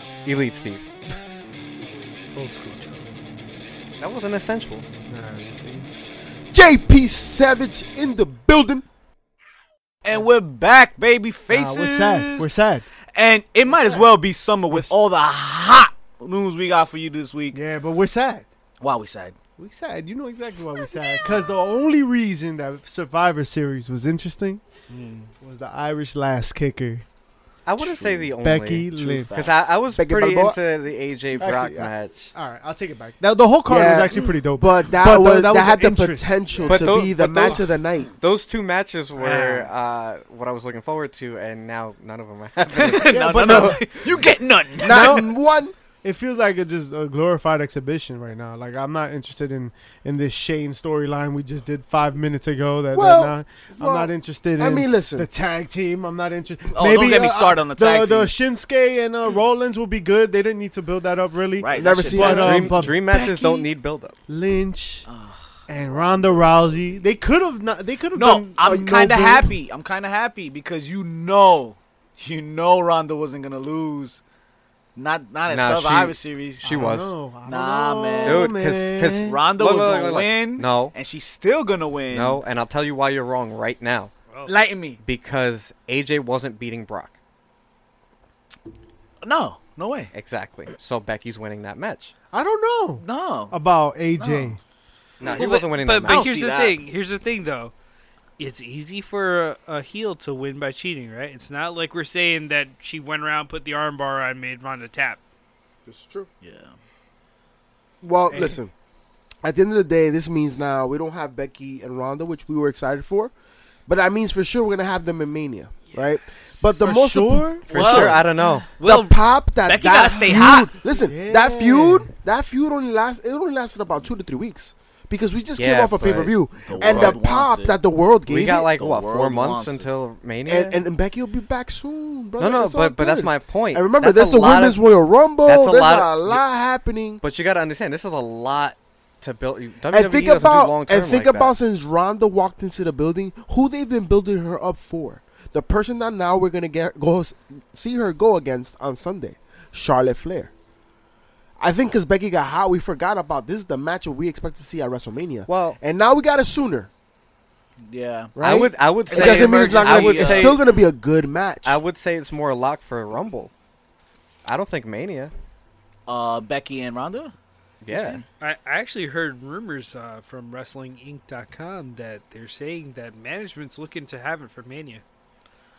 Elite Steve. Old school Joe. That wasn't essential. Nah, you see. JP Savage in the building. And we're back, baby Nah, faces. we're sad. We're sad. and it might as well be summer with all the hot news we got for you this week. Yeah, but we're sad. Wow, we sad. We sad. You know exactly why we sad. Because the only reason that Survivor Series was interesting was the Irish last kicker, I wouldn't say the only. Becky true Lynch. fact. Because I, I was Becky pretty Balboa. into the AJ Brock Actually, I- match. All right, I'll take it back. Now, the whole card was Yeah. actually pretty dope. But that But was tho- that that, was had the the interest. potential But to tho- be the but those- match of the night. Those two matches were uh, what I was looking forward to, and now none of them are happening. Yeah, No, but no, no. you get nothing. Not one. it feels like it's just a glorified exhibition right now. Like I'm not interested in in this Shane storyline we just did five minutes ago. That, that Well, not- well, I'm not interested. in I mean, listen. the tag team. I'm not interested. Oh, don't get me started on the tag The team. Shinsuke and uh, Rollins will be good. They didn't need to build that up really. Right, Never that seen shit- But, um, dream, but dream matches Becky don't need build up. Lynch and Ronda Rousey. They could have not. They could have No, done. I'm kind of happy. I'm kind of happy because you know, you know, Ronda wasn't gonna lose. Not not at Nah, she- Survivor Series. She was. Nah, man. Dude, 'cause- 'cause man. Ronda Look, was look, gonna look, look. win. No. and she's still gonna win. No, and I'll tell you why you're wrong right now. lighten me. Because AJ wasn't beating Brock. No, no way. Exactly. So Becky's winning that match. I don't know No, about AJ. No, he Well, wasn't winning but, that I But don't match. see here's the that. thing. Here's the thing, though. It's easy for a, a heel to win by cheating, right? It's not like we're saying that she went around, put the armbar on, made Ronda tap. It's true. yeah. Well, listen. At the end of the day, this means now we don't have Becky and Ronda, which we were excited for, but that means for sure we're gonna have them in Mania, right? But the For most sure? For Well, sure, I don't know. Well, the pop that Becky that gotta stay feud- hot. Listen, Yeah. that feud, that feud only last it only lasted about two to three weeks because we just came Yeah, off a but pay per view, the and world the wants pop it. that the world gave We got it, like The what four world months wants it. until Mania. and, and and Becky will be back soon, brother. no, no, It's all but but that's good. my point. And remember, That's there's a the lot women's Of, Royal Rumble. that's a there's lot a of- lot happening. but you got to understand, this is a lot to build. WWE and think E doesn't do about long and think like about that. since Ronda walked into the building, who they've been building her up for. The person that now we're gonna get go s- see her go against on Sunday, Charlotte Flair. I think because Becky got hot, we forgot about this. Is the match we expect to see at WrestleMania. Well- and now we got it sooner, Yeah. right? I would I would It say It doesn't mean it's not. I Gonna, would it's say still gonna be a good match. I would say it's more a lock for a Rumble. I don't think Mania. Uh, Becky and Ronda. Yeah, I, I actually heard rumors uh, from WrestlingInc.com that they're saying that management's looking to have it for Mania.